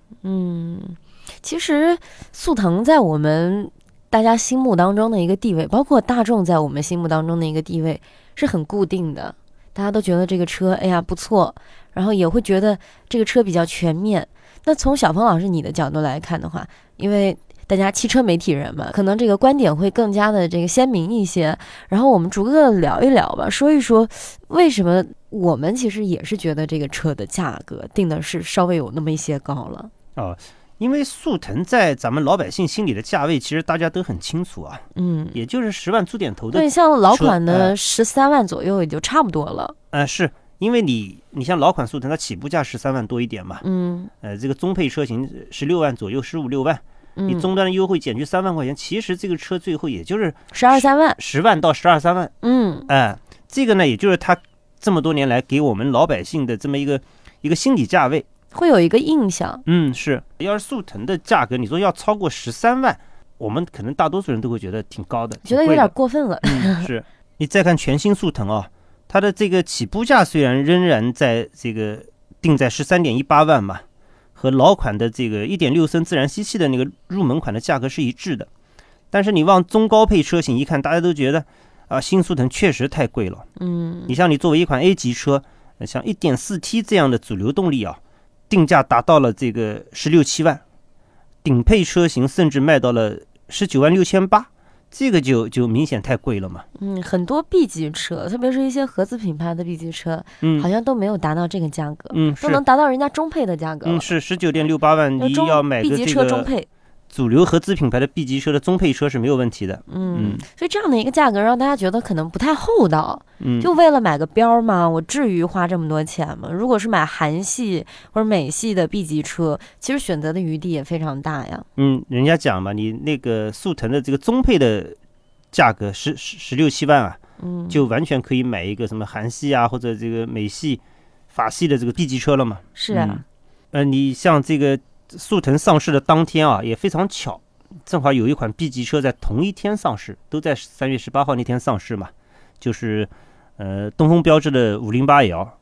嗯，其实速腾在我们大家心目当中的一个地位，包括大众在我们心目当中的一个地位是很固定的。大家都觉得这个车，哎呀不错，然后也会觉得这个车比较全面。那从小鹏老师你的角度来看的话，因为大家汽车媒体人嘛，可能这个观点会更加的这个鲜明一些。然后我们逐个地聊一聊吧，说一说为什么我们其实也是觉得这个车的价格定的是稍微有那么一些高了。因为速腾在咱们老百姓心里的价位，其实大家都很清楚啊，嗯，也就是十万出点头的对，像老款车的呃十三万左右也就差不多了。呃，是因为你你像老款速腾，它起步价十三万多一点嘛，嗯呃，这个中配车型十六万左右，十五六万，你嗯，终端的优惠减去三万块钱，其实这个车最后也就是十二三万。十万到十二三万，嗯哎、这个呢，也就是它这么多年来给我们老百姓的这么一个一个心理价位，会有一个印象。嗯，是，要是速腾的价格，你说要超过十三万，我们可能大多数人都会觉得挺高的，觉得挺有贵点的过分了，嗯，是你再看全新速腾啊，它的这个起步价虽然仍然在这个定在十三点一八万嘛，和老款的这个一点六升自然吸气的那个入门款的价格是一致的，但是你往中高配车型一看，大家都觉得啊，新速腾确实太贵了。嗯你像你作为一款 A 级车，呃像一点四 T 这样的主流动力啊，定价达到了这个十六七万，顶配车型甚至卖到了十九万六千八，这个就就明显太贵了嘛。嗯，很多 B 级车，特别是一些合资品牌的 B 级车，嗯好像都没有达到这个价格，嗯都是能达到人家中配的价格了嗯。是十九点六八万，就你中要买 B 个级这车中个配，主流合资品牌的 B 级车的中配车是没有问题的。嗯嗯，所以这样的一个价格让大家觉得可能不太厚道，嗯，就为了买个标吗？我至于花这么多钱吗？如果是买韩系或者美系的 B 级车，其实选择的余地也非常大呀。嗯，人家讲嘛，你那个速腾的这个中配的价格十十十六七万啊，嗯，就完全可以买一个什么韩系啊，或者这个美系、法系的这个 B 级车了嘛。是啊，呃，你像这个速腾上市的当天啊，也非常巧，正好有一款 B 级车在同一天上市，都在三月十八号那天上市嘛，就是呃东风标致的五零八 L，